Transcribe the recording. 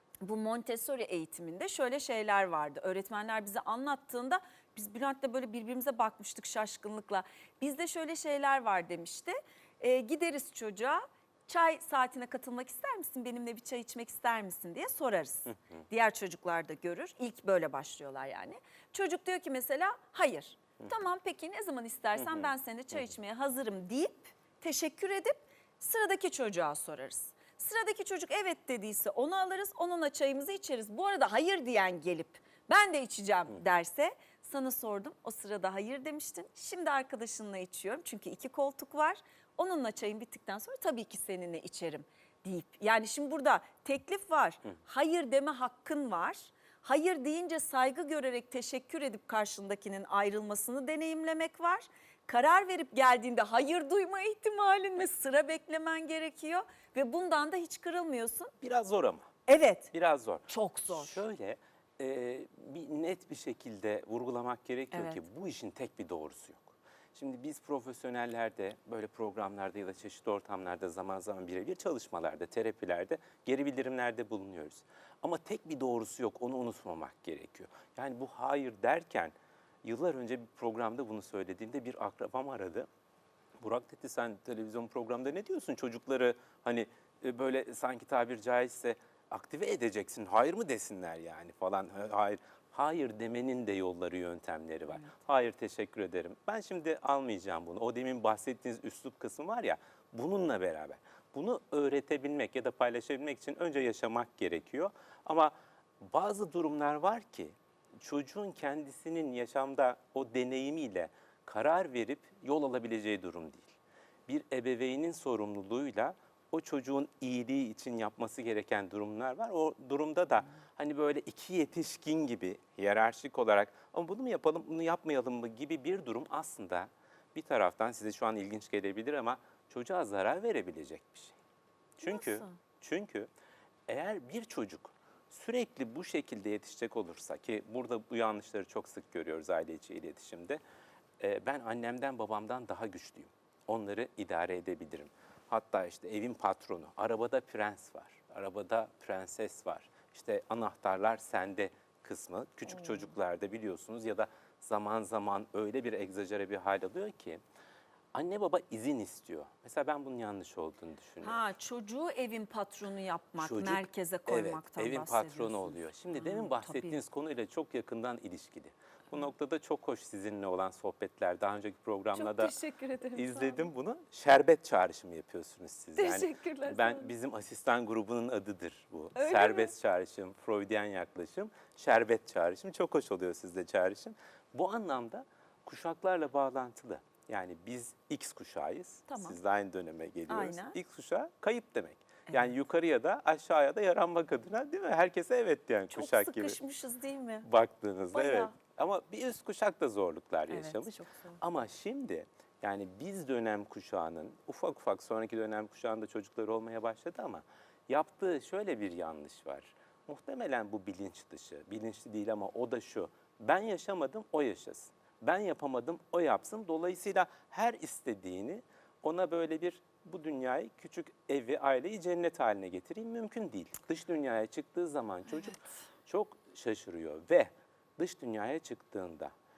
bu Montessori eğitiminde şöyle şeyler vardı. Öğretmenler bize anlattığında biz Bülent'le böyle birbirimize bakmıştık şaşkınlıkla. Bizde şöyle şeyler var demişti. Ee, gideriz çocuğa çay saatine katılmak ister misin? Benimle bir çay içmek ister misin diye sorarız. Diğer çocuklar da görür. İlk böyle başlıyorlar yani. Çocuk diyor ki mesela hayır. Tamam peki ne zaman istersen ben seninle çay içmeye hazırım deyip teşekkür edip sıradaki çocuğa sorarız. Sıradaki çocuk evet dediyse onu alırız, onunla çayımızı içeriz. Bu arada hayır diyen gelip ben de içeceğim derse sana sordum. O sırada hayır demiştin. Şimdi arkadaşınla içiyorum çünkü iki koltuk var. Onunla çayım bittikten sonra tabii ki seninle içerim deyip. Yani şimdi burada teklif var. Hayır deme hakkın var. Hayır deyince saygı görerek teşekkür edip karşındakinin ayrılmasını deneyimlemek var. Karar verip geldiğinde hayır duyma ihtimalin ve sıra beklemen gerekiyor ve bundan da hiç kırılmıyorsun. Biraz zor ama. Evet. Biraz zor. Çok zor. Şöyle e, bir net bir şekilde vurgulamak gerekiyor Evet. ki bu işin tek bir doğrusu yok. Şimdi biz profesyonellerde böyle programlarda ya da çeşitli ortamlarda zaman zaman birebir çalışmalarda, terapilerde, geri bildirimlerde bulunuyoruz. Ama tek bir doğrusu yok onu unutmamak gerekiyor. Yani bu hayır derken yıllar önce bir programda bunu söylediğimde bir akrabam aradı. Burak dedi sen televizyon programda ne diyorsun çocukları hani e, böyle sanki tabir caizse aktive edeceksin. Hayır mı desinler yani falan. Ha- Hayır. Hayır demenin de yolları, yöntemleri var. Hayır teşekkür ederim. Ben şimdi almayacağım bunu. O demin bahsettiğiniz üslup kısmı var ya bununla beraber. Bunu öğretebilmek ya da paylaşabilmek için önce yaşamak gerekiyor. Ama bazı durumlar var ki çocuğun kendisinin yaşamda o deneyimiyle karar verip yol alabileceği durum değil. Bir ebeveynin sorumluluğuyla o çocuğun iyiliği için yapması gereken durumlar var. O durumda da hani böyle iki yetişkin gibi hiyerarşik olarak ama bunu mu yapalım, bunu yapmayalım mı gibi bir durum aslında bir taraftan size şu an ilginç gelebilir ama çocuğa zarar verebilecek bir şey. Çünkü Nasıl? çünkü eğer bir çocuk sürekli bu şekilde yetişecek olursa ki burada bu yanlışları çok sık görüyoruz aile içi iletişimde. ben annemden babamdan daha güçlüyüm. Onları idare edebilirim. Hatta işte evin patronu, arabada prens var, arabada prenses var. İşte anahtarlar sende kısmı küçük çocuklarda biliyorsunuz ya da zaman zaman öyle bir egzajere bir hal alıyor ki anne baba izin istiyor. Mesela ben bunun yanlış olduğunu düşünüyorum. Ha çocuğu evin patronu yapmak, Çocuk, merkeze koymaktan evet, evin patronu oluyor. Şimdi Hı, demin tabii. bahsettiğiniz konuyla çok yakından ilişkili. Bu noktada çok hoş sizinle olan sohbetler. Daha önceki programda Çok da teşekkür ederim. izledim bunu. Şerbet çağrışımı yapıyorsunuz siz. Yani Teşekkürler. sağ ben bizim asistan grubunun adıdır bu. Öyle Serbest çağrışım, Freudian yaklaşım, şerbet çağrışım. Çok hoş oluyor sizde çağrışım. Bu anlamda kuşaklarla bağlantılı. Yani biz X kuşağıyız. Tamam. Siz de aynı döneme geliyoruz. Aynen. X kuşağı kayıp demek. Yani yukarıya da aşağıya da yaranmak adına değil mi? Herkese evet diyen Çok kuşak gibi sıkışmışız değil mi? baktığınızda Bayağı. evet. Ama bir üst kuşak da zorluklar Evet, yaşamış. çok zor. Ama şimdi yani biz dönem kuşağının ufak ufak sonraki dönem kuşağında çocukları olmaya başladı ama yaptığı şöyle bir yanlış var. Muhtemelen bu bilinç dışı, bilinçli değil ama o da şu. Ben yaşamadım, o yaşasın. Ben yapamadım, o yapsın. Dolayısıyla her istediğini ona böyle bir bu dünyayı, küçük evi, aileyi cennet haline getireyim mümkün değil. Dış dünyaya çıktığı zaman çocuk çok şaşırıyor ve dış dünyaya çıktığında